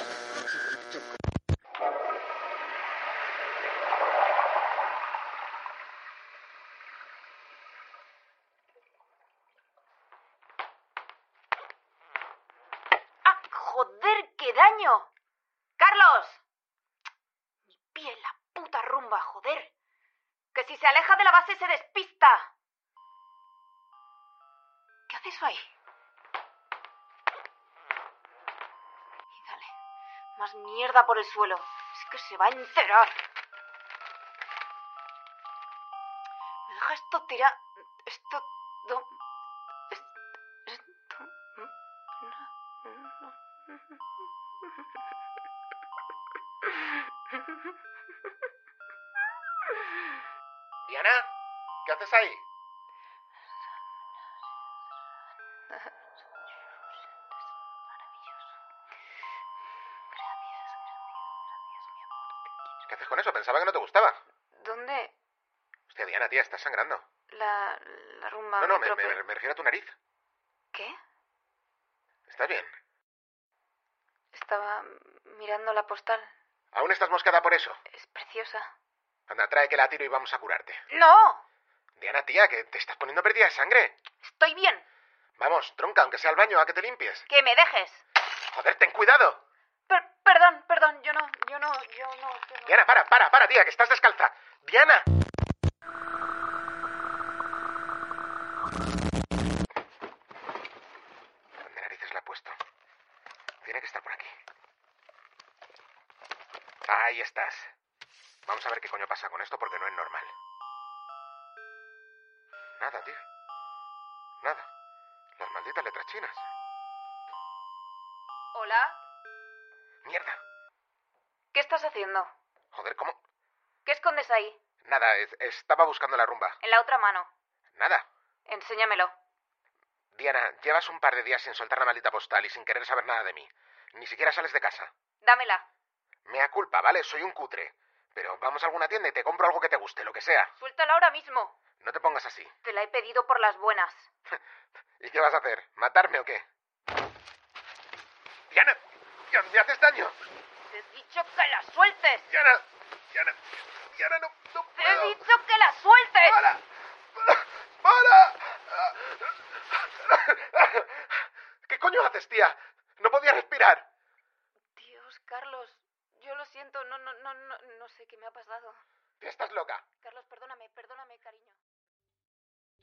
¡Ah, coño! ¡Carlos! Mi pie en la puta rumba, joder. Que si se aleja de la base se despista. ¿Qué hace eso ahí? Y dale, más mierda por el suelo. Es que se va a encerar. Me deja esto tirar. Esto. No. es- Esto. no, no, no. Diana, ¿qué haces ahí? ¿Qué haces con eso? Pensaba que no te gustaba. ¿Dónde? Hostia, Diana, tía, estás sangrando. La, la rumba. no, no, Ah, me, metrópoli- me- me refiero a tu nariz. ¿Qué? ¿Estás bien? Estaba mirando la postal. Aún estás moscada por eso. Es preciosa. Anda, trae que la tiro y vamos a curarte. ¡No! Diana, tía, que te estás poniendo pérdida de sangre. Estoy bien. Vamos, tronca, aunque sea al baño, a que te limpies. Que me dejes. Joder, ten cuidado. Per- perdón, perdón. Yo no, yo no, yo no. Yo no. Diana, para, para, para, tía, que estás descalza. Diana. ¿Dónde narices la he puesto? Tiene que estar por aquí. Ahí estás. Vamos a ver qué coño pasa con esto porque no es normal. Nada, tío. Nada. Las malditas letras chinas. Hola. Mierda. ¿Qué estás haciendo? Joder, ¿cómo? ¿Qué escondes ahí? Nada, es- estaba buscando la rumba. En la otra mano. Nada. Enséñamelo. Diana, llevas un par de días sin soltar la maldita postal y sin querer saber nada de mí. Ni siquiera sales de casa. Dámela. Mea culpa, ¿vale? Soy un cutre. Pero vamos a alguna tienda y te compro algo que te guste, lo que sea. Suéltala ahora mismo. No te pongas así. Te la he pedido por las buenas. ¿Y qué vas a hacer? ¿Matarme o qué? Diana, Diana, me haces daño. Te he dicho que la sueltes. Diana, Diana, Diana, no, no Te he puedo. dicho que la sueltes. ¡Para! ¡Para! ¡Para! ¿Qué coño haces, tía? No podía respirar. Dios, Carlos. Yo lo siento. No, no, no, no, no sé qué me ha pasado. Tía, estás loca. Carlos, perdóname, perdóname, cariño.